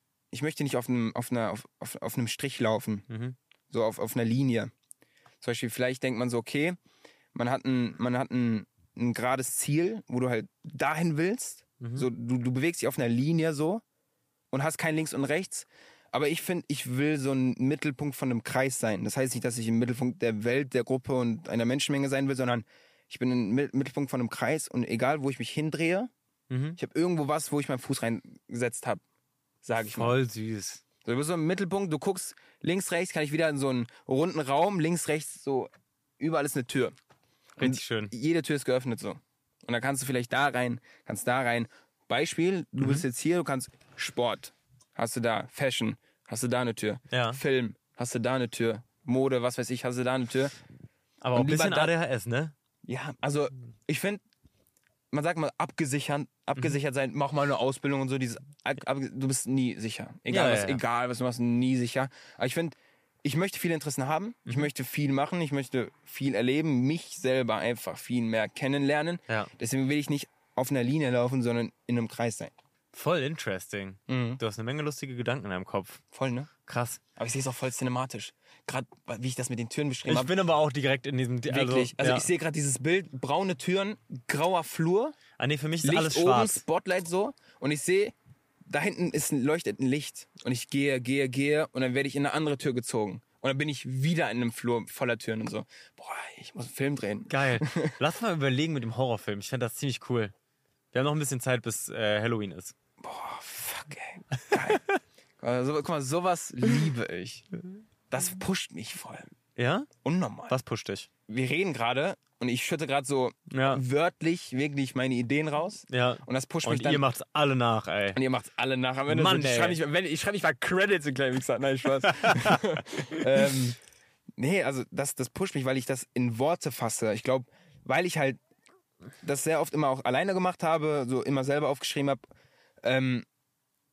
ich möchte nicht auf einem, auf einer, auf, auf, auf einem Strich laufen. Mhm. So auf, auf einer Linie. Zum Beispiel, vielleicht denkt man so, okay, man hat ein, man hat ein, ein gerades Ziel, wo du halt dahin willst. Mhm. So, du, du bewegst dich auf einer Linie so und hast kein links und rechts. Aber ich finde, ich will so ein Mittelpunkt von einem Kreis sein. Das heißt nicht, dass ich im Mittelpunkt der Welt, der Gruppe und einer Menschenmenge sein will, sondern ich bin im Mi- Mittelpunkt von einem Kreis und egal, wo ich mich hindrehe, Mhm. ich habe irgendwo was, wo ich meinen Fuß reingesetzt habe. Sage ich mal. Voll süß. So, du bist so im Mittelpunkt, du guckst links, rechts, kann ich wieder in so einen runden Raum, links, rechts, so überall ist eine Tür. Und- Richtig schön. Jede Tür ist geöffnet so. Und dann kannst du vielleicht da rein, kannst da rein. Beispiel, du bist Mhm. jetzt hier, du kannst Sport, hast du da, Fashion, hast du da eine Tür. Ja. Film, hast du da eine Tür. Mode, was weiß ich, hast du da eine Tür. Aber auch ein Und lieber bisschen da- ADHS, ne? Ja, also Mhm. ich finde, man sagt mal, abgesichert, Mhm. abgesichert sein, mach mal eine Ausbildung und so, dieses, ab, ab- du bist nie sicher. Egal, Ja, was, ja, ja. egal was du machst, nie sicher. Aber ich finde, ich möchte viele Interessen haben, ich Mhm. möchte viel machen, ich möchte viel erleben, mich selber einfach viel mehr kennenlernen. Ja. Deswegen will ich nicht auf einer Linie laufen, sondern in einem Kreis sein. Voll interesting. Mhm. Du hast eine Menge lustige Gedanken in deinem Kopf. Voll, ne? Krass. Aber ich sehe es auch voll cinematisch. Gerade wie ich das mit den Türen beschrieben Ich habe. bin aber auch direkt in diesem. Wirklich. Also, ja. ich sehe gerade dieses Bild, braune Türen, grauer Flur. Ah, nee, für mich ist Licht alles oben, schwarz. Spotlight so und ich sehe, da hinten ist ein, leuchtet ein Licht und ich gehe, gehe, gehe und dann werde ich in eine andere Tür gezogen. Und dann bin ich wieder in einem Flur voller Türen und so. Boah, ich muss einen Film drehen. Geil. Lass mal überlegen mit dem Horrorfilm. Ich fände das ziemlich cool. Wir haben noch ein bisschen Zeit, bis äh, Halloween ist. Boah, fuck, ey. Geil. also, guck mal, sowas liebe ich. Das pusht mich voll. Ja? Unnormal. Was pusht dich? Wir reden gerade und ich schütte gerade so Ja. wörtlich wirklich meine Ideen raus. Ja. Und das pusht mich Und dann. ihr macht's alle nach, ey. Und ihr macht's alle nach. Am Ende Mann, so, ich ey. schreibe nicht, wenn, ich schreibe nicht mal Credits in kleinen Mixer. Nein, Spaß. ähm, nee, also das, das pusht mich, weil ich das in Worte fasse. Ich glaube, weil ich halt das sehr oft immer auch alleine gemacht habe, so immer selber aufgeschrieben habe, ähm,